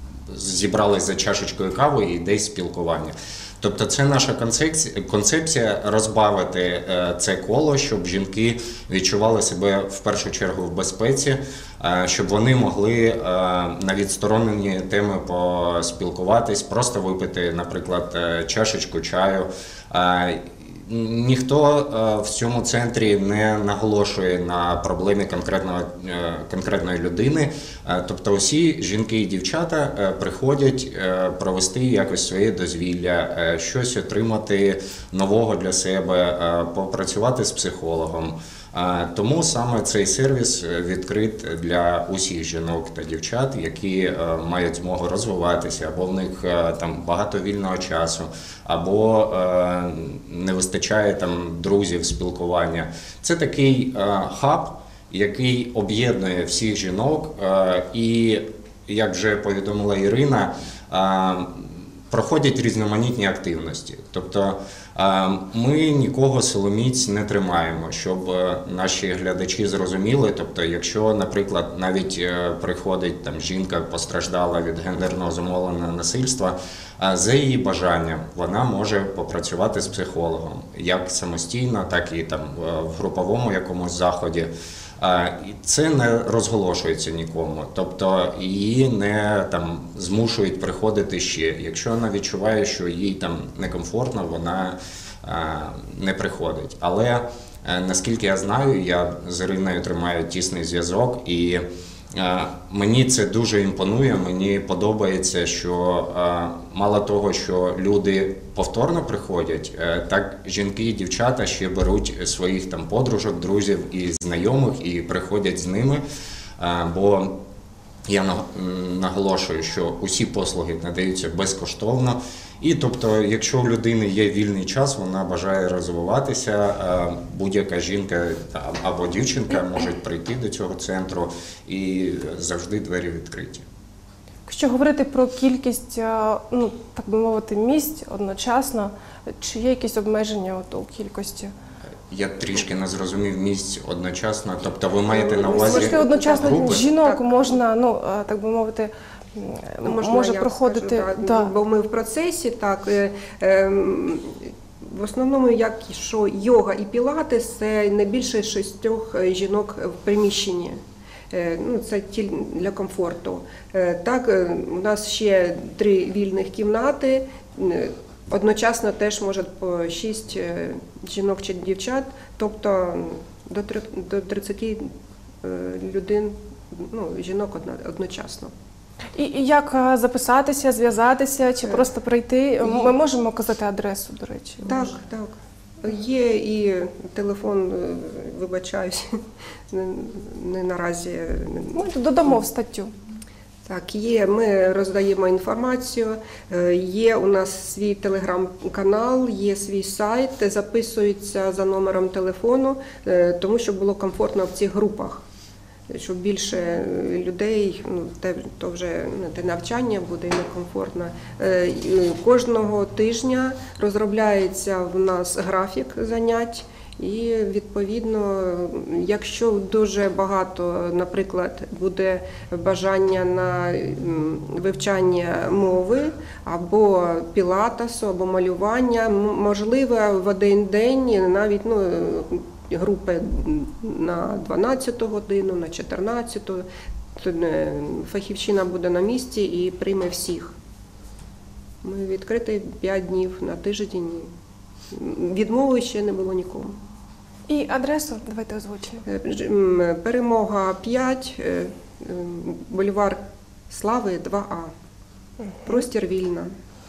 зібрались за чашечкою кави і десь спілкування. Тобто це наша концепція, концепція розбавити е, це коло, щоб жінки відчували себе в першу чергу в безпеці, е, щоб вони могли е, на відсторонені теми поспілкуватись, просто випити, наприклад, чашечку чаю. Ніхто е, в цьому центрі не наголошує на проблемі конкретного е, конкретної людини. Е, Тобто, усі жінки і дівчата приходять провести якось своє дозвілля, щось отримати нового для себе, попрацювати з психологом. Тому саме цей сервіс е, відкрит для усіх жінок та дівчат, які е, мають змогу розвиватися, або в них е, там багато вільного часу, або не вистачає там друзів, спілкування. Це такий хаб, який об'єднує всіх жінок, і як вже повідомила Ірина. Проходять різноманітні активності, тобто е, ми нікого силоміць не тримаємо, щоб е, наші глядачі зрозуміли. Тобто, якщо, наприклад, навіть е, приходить там жінка, постраждала від гендерного замовленого насильства, за її бажанням вона може попрацювати з психологом як самостійно, так і там в груповому якомусь заході. Це не розголошується нікому, тобто її не там змушують приходити ще. Якщо вона відчуває, що їй там некомфортно, вона не приходить. Але е, наскільки я знаю, я з Іриною тримаю тісний зв'язок і. Е, Мені це дуже імпонує. Мені подобається, що е, мало того, що люди повторно приходять, е, так жінки і дівчата ще беруть своїх там подружок, друзів і знайомих і приходять з ними. Бо я наголошую, що усі послуги надаються безкоштовно. І тобто, якщо у людини є вільний час, вона бажає розвиватися, е, будь-яка жінка або дівчинка можуть прийти до цього центру і завжди двері відкриті. Якщо говорити про кількість, е, ну так би мовити, місць одночасно, чи є якісь обмеження от у кількості? Я трішки не зрозумів місць одночасно. Тобто, ви маєте на увазі Можливо, одночасно групи? жінок Так. можна, ну е, так би мовити, Ну, можна може я проходити. скажу, да, да. бо ми в процесі так. е, ем, В основному, як що йога і пілатес, це не більше шістьох е, жінок в приміщенні. Е, Ну, це тільки для комфорту. Е, Так, е, у нас ще три вільних кімнати. Е, Одночасно теж може по шість е, жінок чи дівчат, тобто до три- до 30 е, людей, ну, жінок одночасно. І, і як е, записатися, зв'язатися, чи просто прийти? Ми можемо казати адресу, до речі. Так, так. Є і телефон, е, вибачаюсь, не, не наразі. е, Ми додамо в статтю. Так, є. Ми роздаємо інформацію. Є у нас свій телеграм-канал, є свій сайт, записуються за номером телефону, тому що було комфортно в цих групах. Щоб більше людей, ну те то вже ну, те навчання буде некомфортно. Е, Кожного тижня розробляється в нас графік занять. І відповідно, якщо дуже багато, наприклад, буде бажання на вивчання мови або пілатесу, або малювання, можливо, в один день навіть ну, групи на 12 годину, на 14, то е, фахівчина буде на місці і прийме всіх. Ми відкриті 5 днів на тиждень. Відмови ще не було нікому. І адресу давайте озвучимо. Е, Перемога 5, е, бульвар Слави 2А. Простір вільна.